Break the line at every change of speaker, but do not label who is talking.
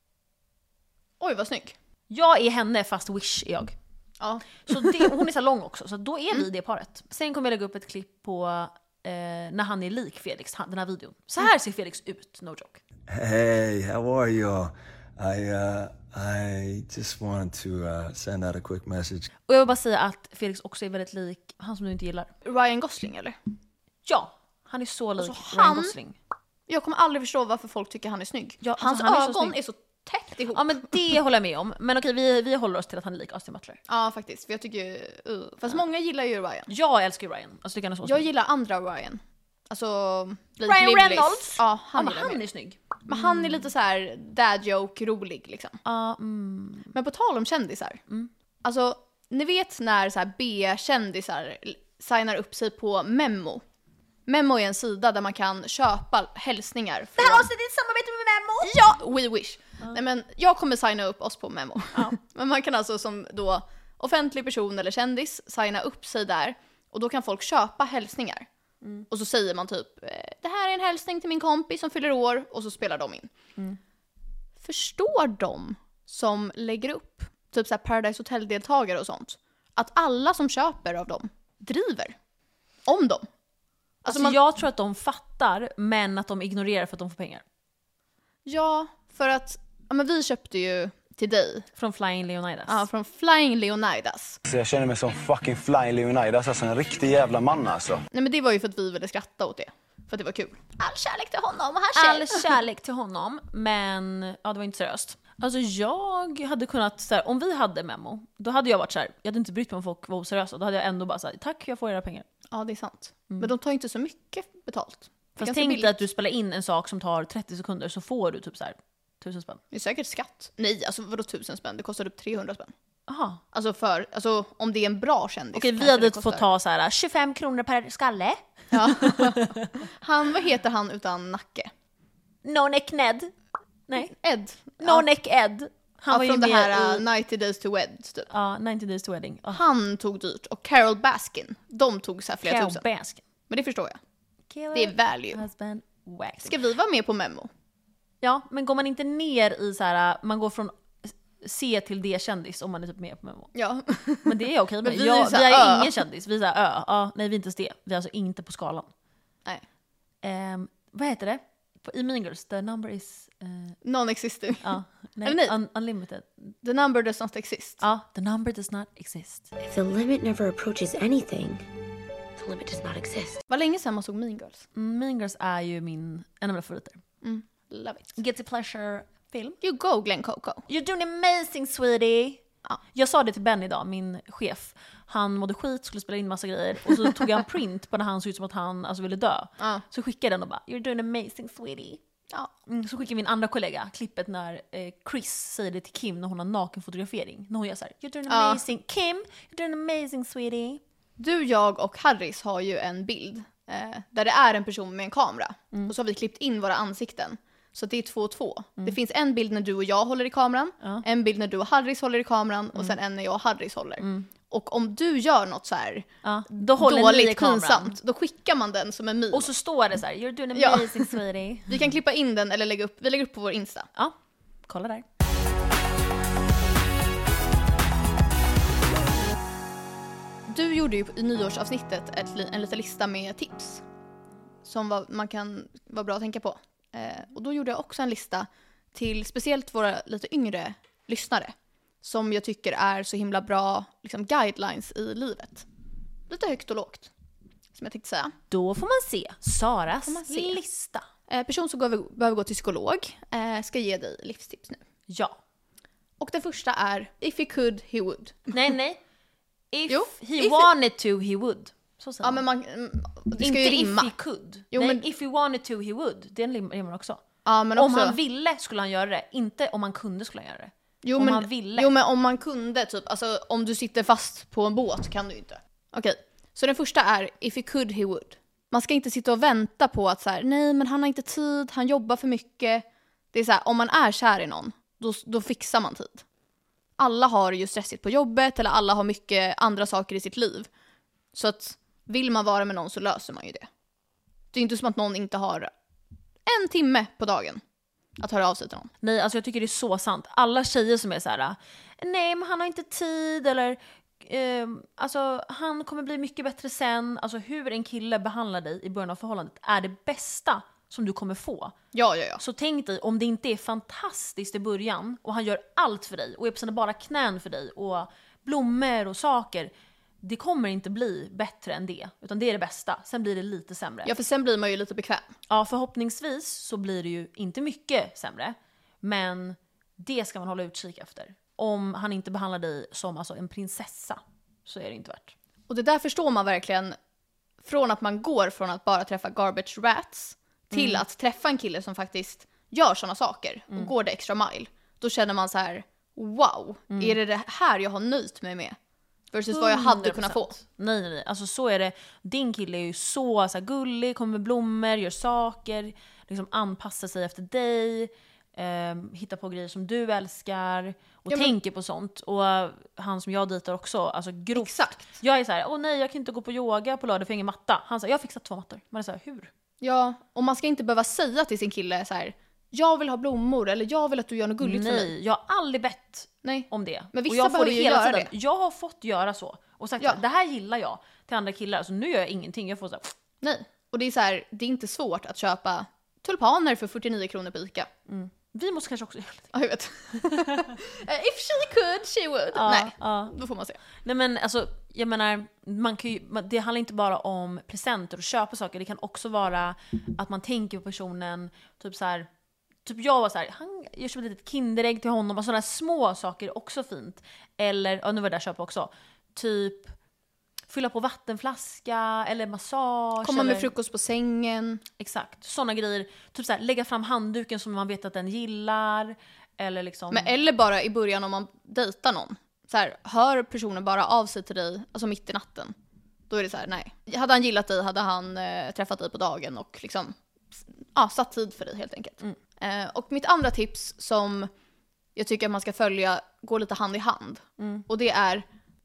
Oj vad snygg.
Jag är henne fast Wish är jag.
Ja.
Så det, hon är så här lång också, så då är
Mm.
vi det paret. Sen kommer jag lägga upp ett klipp på eh, när han är lik Felix, han, den här videon. Så här ser Felix ut, no joke.
Hey, how are y'all? I uh, I just wanted to uh, send out a quick message.
Och jag vill bara säga att Felix också är väldigt lik han som du inte gillar.
Ryan Gosling eller?
Ja, han är så lik
Alltså,
Ryan
han-
Gosling.
Jag kommer aldrig förstå varför folk tycker han är snygg.
Ja, alltså,
Hans
han är så
ögon
snygg.
är så tätt ihop.
Ja men det håller jag med om. Men okej, vi, vi håller oss till att han är lik Austin Butler.
Ja, faktiskt, för jag tycker ju... Uh. Fast många gillar ju Ryan.
Jag älskar ju Ryan. Alltså, tycker han är så
Jag
snygg.
gillar andra Ryan. Alltså... Blake
Ryan
Lively's.
Reynolds?
Ja,
Ja,
han,
men
gillar jag
han Mm.
mer.
är snygg.
Men han är lite så här dad joke, rolig liksom.
Ja, mm.
Men på tal om kändisar. Alltså, ni vet när så här B-kändisar l- signar upp sig på Memmo. Memmo är en sida där man kan köpa hälsningar. Från...
Det här avsnittet är ett samarbete med Memo!
Ja! We wish! Nej men jag kommer signa upp oss på Memmo. men man kan alltså som då offentlig person eller kändis signa upp sig där och då kan folk köpa hälsningar. Och så säger man typ eh, det här är en hälsning till min kompis som fyller år och så spelar de in. Förstår de som lägger upp, typ så här Paradise Hotel-deltagare och sånt, att alla som köper av dem driver om dem?
Alltså,
Alltså man,
Jag tror att de fattar, men att de ignorerar för att de får pengar.
ja, för att ja, men vi köpte ju till dig
Från Flying Leonidas.
Ja, från Flying Leonidas.
Så jag känner mig som fucking flying Leonidas, alltså en riktig jävla man alltså.
Nej men det var ju för att vi ville skratta åt det. För att det var kul. All kärlek till honom och hans
All kärlek till honom, men ja, det var inte seriöst. Alltså jag hade kunnat, så här, om vi hade Memo, då hade jag varit så här, jag hade inte brytt mig om folk var oseriösa. Då hade jag ändå bara sagt tack, jag får era pengar.
Ja det är sant. Men de tar ju inte så mycket betalt. Det är
Mm. Fast
ganska
tänk
billigt.
dig att du spelar in en sak som tar 30 sekunder så får du typ så här, tusen spänn.
Det är säkert skatt. Nej alltså vadå tusen spänn? Det kostar upp 300 spänn.
Aha.
Alltså för, alltså om det är en bra kändis.
Okej, vi
kanske
hade
det kostar.
fått ta så här 25 kronor per skalle.
Han, vad heter han utan nacke?
No Neck Ned. Nej.
Ed.
No Neck Ed. Han var
ja,
ju
från det
med
här
i
uh, 90 days to wed typ.
ja, 90 Days to Wedding. Oh,
Han tog dyrt och Carol Baskin, de tog så här flera
Carol
tusen.
Baskin.
Men det förstår jag.
Killer,
Det är value.
Husband, waxing.
Ska vi vara med på Memo?
Ja, men går man inte ner i så här, äh, man går från C till D-kändis om man är typ med på Memo.
Ja.
Men det är okej med
Men
mig.
vi är ju
Jag,
så
vi
här
är
ö.
ju ingen kändis, vi är så här, ö. Ja, nej vi är inte ens det. Vi är alltså inte på skalan.
Nej.
Ehm, vad heter det? På- I Mean Girls, the number is... eh,
Non-existing.
ja, nej,
Eller nej.
Un, unlimited.
The number does not exist.
Ja, the number does not exist.
If the limit never approaches anything, the limit does not exist.
Vad länge sedan man såg Mean Girls.
Mm, Mean Girls är ju min, en av mina favoriter.
Love it.
Guilty pleasure-film.
You go Glenn Coco.
You're doing amazing sweetie.
Ja.
Jag sa det till Ben idag, min chef. Han mådde skit, skulle spela in massa grejer och så tog jag en print på när han såg ut som att han alltså, ville dö.
Ja.
Så skickade jag den och bara “You're doing amazing sweetie”.
Ja.
Mm, så skickade min andra kollega klippet när eh, Chris säger det till Kim när hon har nakenfotografering. När hon gör såhär “You're doing
Ja.
amazing, Kim, you're doing amazing sweetie”.
Du, jag och Harris har ju en bild eh, där det är en person med en kamera.
Mm.
Och så har vi klippt in våra ansikten. Så det är två och två. Det finns en bild när du och jag håller i kameran, en bild när du och Harris håller i kameran
Mm.
och sen en när jag och Harris håller. Och om du gör något så här
Ja, då Mm. håller ni i
dåligt,
kameran.
pinsamt, då skickar man den som en meme.
Och så står det så här “You're doing
Ja.
amazing sweetie”.
Vi kan klippa in den eller lägga upp, vi lägger upp på vår Insta.
Ja, kolla där.
Du gjorde ju i nyårsavsnittet ett, li- en liten lista med tips som var, man kan vara bra att tänka på. Eh, och då gjorde jag också en lista till speciellt våra lite yngre lyssnare som jag tycker är så himla bra liksom, guidelines i livet. Lite högt och lågt, som jag tänkte säga.
Då får man se Saras
man se.
lista.
Eh, person som behöver, behöver gå till psykolog eh, ska ge dig livstips nu.
Ja.
Och den första är If he could, he would.
Nej, nej. If
Jo,
he
if he-
wanted to, he would. Så säger
Ja,
man.
men man, mm, det ska
Inte
ju rimma.
if he could.
Jo,
nej,
men-
if he wanted to, he would. Den lim- rimmar också.
Ja, men
Om
också-
han ville skulle han göra det, inte om han kunde skulle han göra det.
Jo,
om
men,
han ville.
Jo men om man kunde typ, alltså om du sitter fast på en båt kan du ju inte. Okej, så den första är if he could he would. Man ska inte sitta och vänta på att så här, nej men han har inte tid, han jobbar för mycket. Det är så här, om man är kär i någon, då, då fixar man tid. Alla har ju stressigt på jobbet eller alla har mycket andra saker i sitt liv. Så att vill man vara med någon så löser man ju det. Det är inte som att någon inte har en timme på dagen att höra av sig till någon.
Nej, alltså jag tycker det är så sant. Alla tjejer som är så här, nej men han har inte tid eller ehm, alltså han kommer bli mycket bättre sen. Alltså hur en kille behandlar dig i början av förhållandet är det bästa som du kommer få.
Ja, ja, ja.
Så tänk dig om det inte är fantastiskt i början och han gör allt för dig och är på sina bara knän för dig och blommor och saker. Det kommer inte bli bättre än det, utan det är det bästa. Sen blir det lite sämre.
Ja, för sen blir man ju lite bekväm.
Ja, förhoppningsvis så blir det ju inte mycket sämre, men det ska man hålla utkik efter. Om han inte behandlar dig som alltså en prinsessa så är det inte värt.
Och det där förstår man verkligen från att man går från att bara träffa garbage rats till att träffa en kille som faktiskt gör sådana saker och går det extra mile. Då känner man så här: wow, är det det här jag har nöjt mig med? Versus vad jag hade kunnat få.
100%. Nej, nej, nej. Alltså så är det. Din kille är ju så, så här, gullig, kommer med blommor, gör saker, liksom anpassar sig efter dig, ehm, hittar på grejer som du älskar och
Ja, men-
tänker på sånt. Och eh, han som jag dejtar också, alltså grovt.
Exakt.
Jag är så här, åh nej jag kan inte gå på yoga på lördag för jag har ingen matta. Han säger, jag har fixat två mattor. Man är så här, hur?
Ja, och man ska inte behöva säga till sin kille så här: jag vill ha blommor eller jag vill att du gör något gulligt för mig.
Nej, jag har aldrig bett
Nej.
om det.
Men
och
vissa
jag får
behöver
det
ju
hela
göra
tiden.
det.
Jag har fått göra så. Och sagt
Ja.
så här, det här gillar jag till andra killar. Så nu gör jag ingenting. Jag får så här,
Nej. Och det är så här, det är inte svårt att köpa tulpaner för 49 kronor på Ica.
vi måste kanske också göra lite.
Ja, jag vet. Eh, If she could, she would. Nej,
ja.
då får man se.
Nej men alltså, jag menar, man kan ju, man- det handlar inte bara om presenter och köpa saker. Det kan också vara att man tänker på personen, typ så här. Typ jag var så här, han, jag köpte ett litet Kinderägg till honom och sådana små saker är också fint. Eller, ja nu var det där jag köpte också, typ fylla på vattenflaska eller massage.
Komma
eller,
med frukost på sängen.
Exakt, sådana grejer. Typ så här, lägga fram handduken som man vet att den gillar. Eller liksom...
Men, Eh, eller bara i början om man dejtar någon. Så här, hör personen bara av sig till dig alltså mitt i natten. Då är det så här, nej. Hade han gillat dig hade han eh, träffat dig på dagen och liksom s- ja, satt tid för dig helt enkelt. Eh, och mitt andra tips som jag tycker att man ska följa går lite hand i hand.
Mm.
Och det är,